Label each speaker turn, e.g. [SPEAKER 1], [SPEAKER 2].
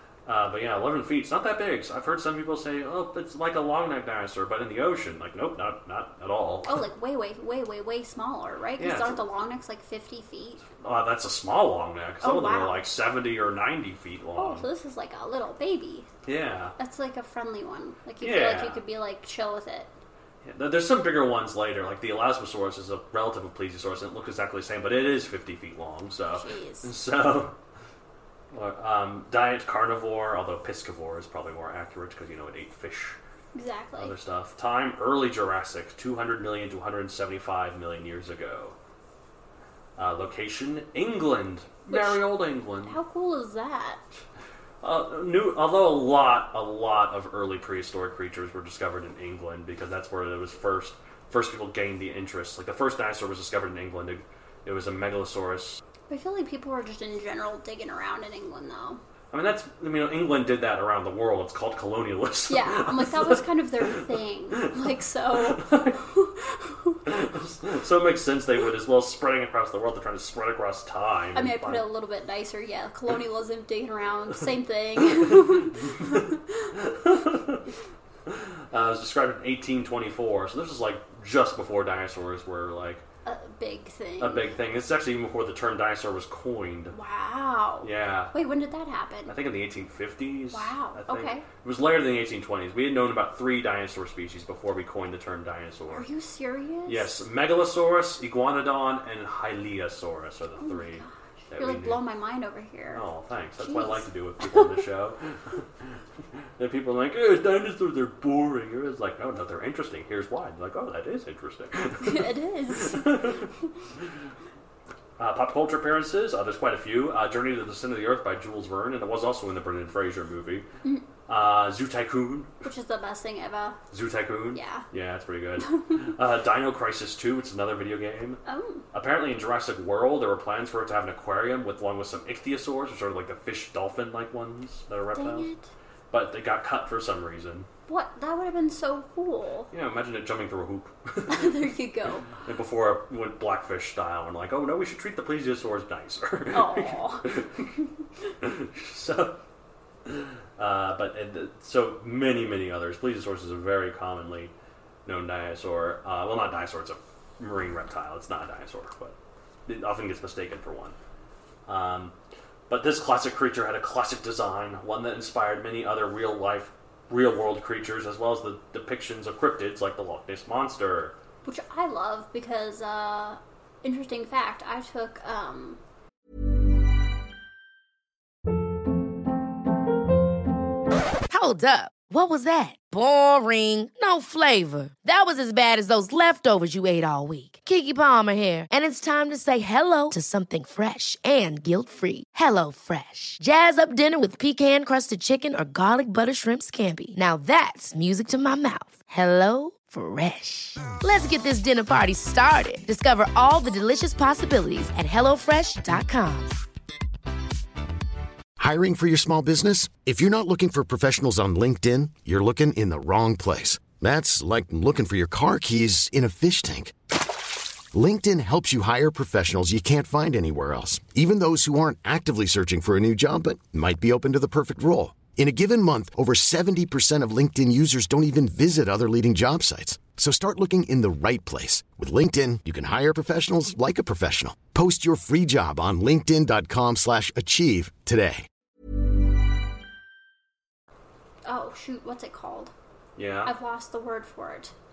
[SPEAKER 1] uh, but yeah, 11 feet. It's not that big. So I've heard some people say, "Oh, it's like a long-necked dinosaur," but in the ocean, like, nope, not not at all.
[SPEAKER 2] Oh, like way, way, way, way, way smaller, right?
[SPEAKER 1] Yeah,
[SPEAKER 2] Because
[SPEAKER 1] it's-
[SPEAKER 2] aren't the long necks like 50 feet?
[SPEAKER 1] Oh, that's a small long neck. Some
[SPEAKER 2] Oh,
[SPEAKER 1] of them are
[SPEAKER 2] wow.
[SPEAKER 1] like 70 or 90 feet
[SPEAKER 2] Oh,
[SPEAKER 1] long.
[SPEAKER 2] so this is like a little baby.
[SPEAKER 1] Yeah.
[SPEAKER 2] That's like a friendly one. Like you feel
[SPEAKER 1] Yeah.
[SPEAKER 2] like you could be like chill with it.
[SPEAKER 1] Yeah, there- There's some bigger ones later, like the Elasmosaurus is a relative of Plesiosaurus, and it looks exactly the same, but it is 50 feet long. So,
[SPEAKER 2] Jeez.
[SPEAKER 1] so or, um, diet carnivore, although piscivore is probably more accurate because you know it ate fish,
[SPEAKER 2] Exactly.
[SPEAKER 1] other stuff. Time early Jurassic, 200 million to 175 million years ago. Uh, location England, very old England.
[SPEAKER 2] How cool is that?
[SPEAKER 1] Uh, new, although a lot, a lot of early prehistoric creatures were discovered in England because that's where it was first. First, people gained the interest. Like the first dinosaur was discovered in England. It, it was a megalosaurus.
[SPEAKER 2] I feel like people are just in general digging around in England though.
[SPEAKER 1] I mean, that's I mean, England did that around the world. It's called colonialism.
[SPEAKER 2] Yeah, I'm like that was kind of their thing. Like so,
[SPEAKER 1] so it makes sense they would as well spreading across the world. They're trying to spread across time.
[SPEAKER 2] I mean, I
[SPEAKER 1] and
[SPEAKER 2] put
[SPEAKER 1] find-
[SPEAKER 2] it a little bit nicer. Yeah, colonialism, digging around, same thing.
[SPEAKER 1] uh, it was described in 1824. So this is like just before dinosaurs were like
[SPEAKER 2] a big thing.
[SPEAKER 1] a big thing. This is actually even before the term dinosaur was coined.
[SPEAKER 2] Wow.
[SPEAKER 1] Yeah.
[SPEAKER 2] Wait, when did that happen?
[SPEAKER 1] I think in the 1850s.
[SPEAKER 2] Wow,
[SPEAKER 1] I think.
[SPEAKER 2] okay.
[SPEAKER 1] It was later than the 1820s. We had known about three dinosaur species before we coined the term
[SPEAKER 2] Are
[SPEAKER 1] dinosaur.
[SPEAKER 2] you serious?
[SPEAKER 1] Yes, Megalosaurus, Iguanodon, and Hylaeosaurus are the three. that
[SPEAKER 2] Oh You're
[SPEAKER 1] we
[SPEAKER 2] like
[SPEAKER 1] knew.
[SPEAKER 2] blowing my mind over here.
[SPEAKER 1] Oh, thanks. That's what I
[SPEAKER 2] Jeez.
[SPEAKER 1] like to do with people on the show. then people are like, "Eh, dinosaurs are boring." You're just like, "No, no, they're "Oh, interesting. Here's why." They're like, "Oh, that is interesting."
[SPEAKER 2] it is.
[SPEAKER 1] Uh, pop culture appearances, uh, there's quite a few. Uh, Journey to the Center of the Earth by Jules Verne, and it was also in the Brendan Fraser movie.
[SPEAKER 2] Mm.
[SPEAKER 1] Uh, Zoo Tycoon,
[SPEAKER 2] which is the best thing ever.
[SPEAKER 1] Zoo Tycoon.
[SPEAKER 2] Yeah.
[SPEAKER 1] Yeah, that's pretty good. uh, Dino Crisis 2, it's another video game.
[SPEAKER 2] Oh,
[SPEAKER 1] Apparently, in Jurassic World, there were plans for it to have an aquarium with one with some ichthyosaurs, which are like the fish dolphin like ones that are
[SPEAKER 2] dang
[SPEAKER 1] reptiles.
[SPEAKER 2] it.
[SPEAKER 1] But they got cut for some reason.
[SPEAKER 2] What? That would have been so cool.
[SPEAKER 1] Yeah, imagine it jumping through a hoop.
[SPEAKER 2] there you go.
[SPEAKER 1] and before it went blackfish style, and like, oh no, we should treat the plesiosaurs nicer.
[SPEAKER 2] Oh,
[SPEAKER 1] so, uh, but and, uh, so many, many others. Plesiosaurus is a very commonly known dinosaur. Uh, well, not dinosaur; it's a marine reptile. It's not a dinosaur, but it often gets mistaken for one. Um, but this classic creature had a classic design, one that inspired many other real-life, real-world creatures, as well as the depictions of cryptids like the Loch Ness monster.
[SPEAKER 2] which I love because uh, interesting fact. I took um,
[SPEAKER 3] Hold up. What was that? Boring. No flavor. That was as bad as those leftovers you ate all week. Kiki Palmer here, and it's time to say hello to something fresh and guilt-free. Hello Fresh. Jazz up dinner with pecan-crusted chicken or garlic butter shrimp scampi. Now that's music to my mouth. Hello Fresh. Let's get this dinner party started. Discover all the delicious possibilities at hellofresh.com.
[SPEAKER 4] Hiring for your small business? If you're not looking for professionals on LinkedIn, you're looking in the wrong place. That's like looking for your car keys in a fish tank. LinkedIn helps you hire professionals you can't find anywhere else, even those who aren't actively searching for a new job but might be open to the perfect role. In a given month, over 70% of LinkedIn users don't even visit other leading job sites. So start looking in the right place. With LinkedIn, you can hire professionals like a professional. Post your free job on linkedin.com/achieve slash achieve today.
[SPEAKER 2] oh shoot, what's it called?
[SPEAKER 1] Yeah,
[SPEAKER 2] I've lost the word for it.